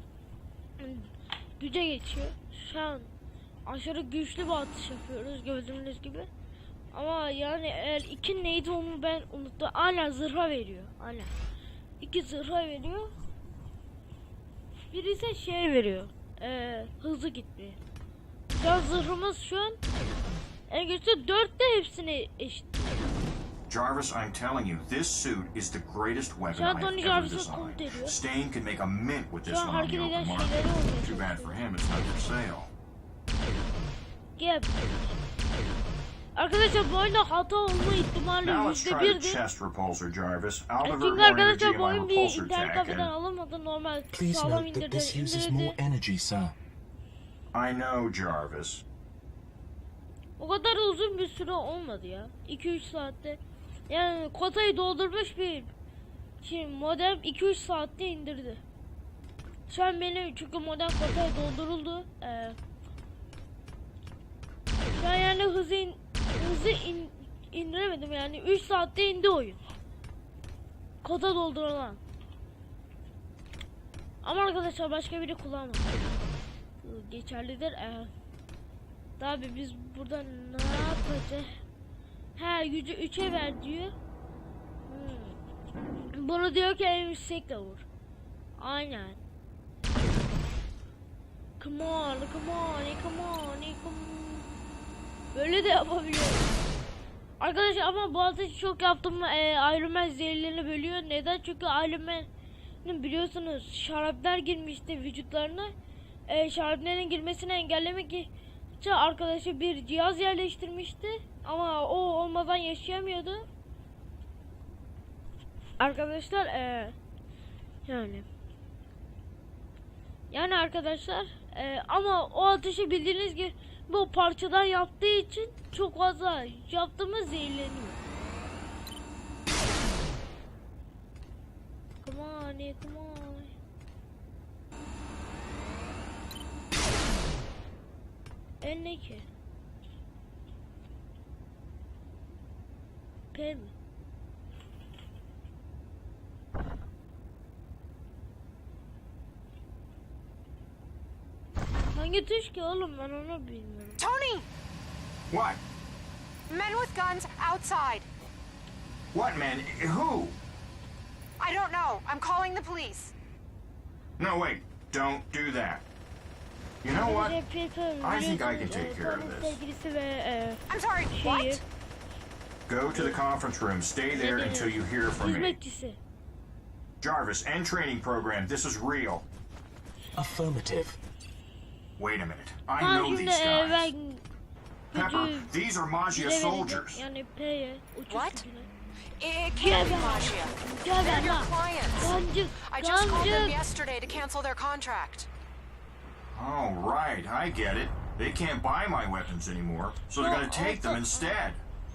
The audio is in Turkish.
güce geçiyor. Şu an aşırı güçlü bir atış yapıyoruz gördüğünüz gibi. Ama yani eğer iki neydi onu ben unuttum. Hala zırha veriyor. Hala. İki zırha veriyor. Biri ise şey veriyor. Ee, hızlı gitmiyor. Şu an zırhımız şu an en güçlü dörtte hepsini eşit. Jarvis, I'm telling you, this suit is the greatest weapon I've ever designed. Stain can make a mint with this one on the open market. Too bad for him, it's not for sale. Gel. Arkadaşlar bu oyunda hata olma ihtimali Now let's yüzde try the birdi. chest repulsor, Jarvis. I'll E, divert Çünkü arkadaşlar bu oyun bir internet kafeden alınmadı. Normal Please sağlam note that indirdi. this uses indirildi. more energy, sir. I know, Jarvis. O kadar uzun bir süre olmadı ya. 2-3 saatte. Yani kotayı doldurmuş bir şey modem 2-3 saatte indirdi. Şu an benim çünkü modem kotaya dolduruldu. Ee, an yani hızı in, hızı in, indiremedim yani 3 saatte indi oyun. Kota doldurulan. Ama arkadaşlar başka biri kullanmadı. Geçerlidir. Ee, Abi biz burada ne yapacağız? Ha gücü 3'e ver diyor. Hmm. Bunu diyor ki en yüksekte vur. Aynen. Come on, come on, come on, come on. Böyle de yapabiliyor. Arkadaşlar ama bu ateşi çok yaptım. E, Iron Man zehirlerini bölüyor. Neden? Çünkü Iron Man'in biliyorsunuz şaraplar girmişti vücutlarına. E, şarapların girmesini engellemek için arkadaşı bir cihaz yerleştirmişti. Ama o olmadan yaşayamıyordu. Arkadaşlar e, yani yani arkadaşlar e, ama o ateşi bildiğiniz gibi bu parçadan yaptığı için çok fazla yaptığımız zehirleniyor. Come on, come on. E ne ki? P Hangi tuş ki oğlum ben onu bilmiyorum. Tony! What? Men with guns outside. What, men? Who? I don't know. I'm calling the police. No, wait. Don't do that. You know what? Recep I think I can take care of this. sevgilisi ve I'm sorry, what? Go to the conference room. Stay there until you hear from me. Jarvis, end training program. This is real. Affirmative. Wait a minute. I Ha know these guys. ben Pepper, gücü these are Maggia bize soldiers. verecek. Yani P'ye uçuş What? It can't be. Magia. They're your clients. I just called them yesterday to cancel their contract. Oh, right. I get it. They can't buy my weapons anymore, so they're going to take them instead.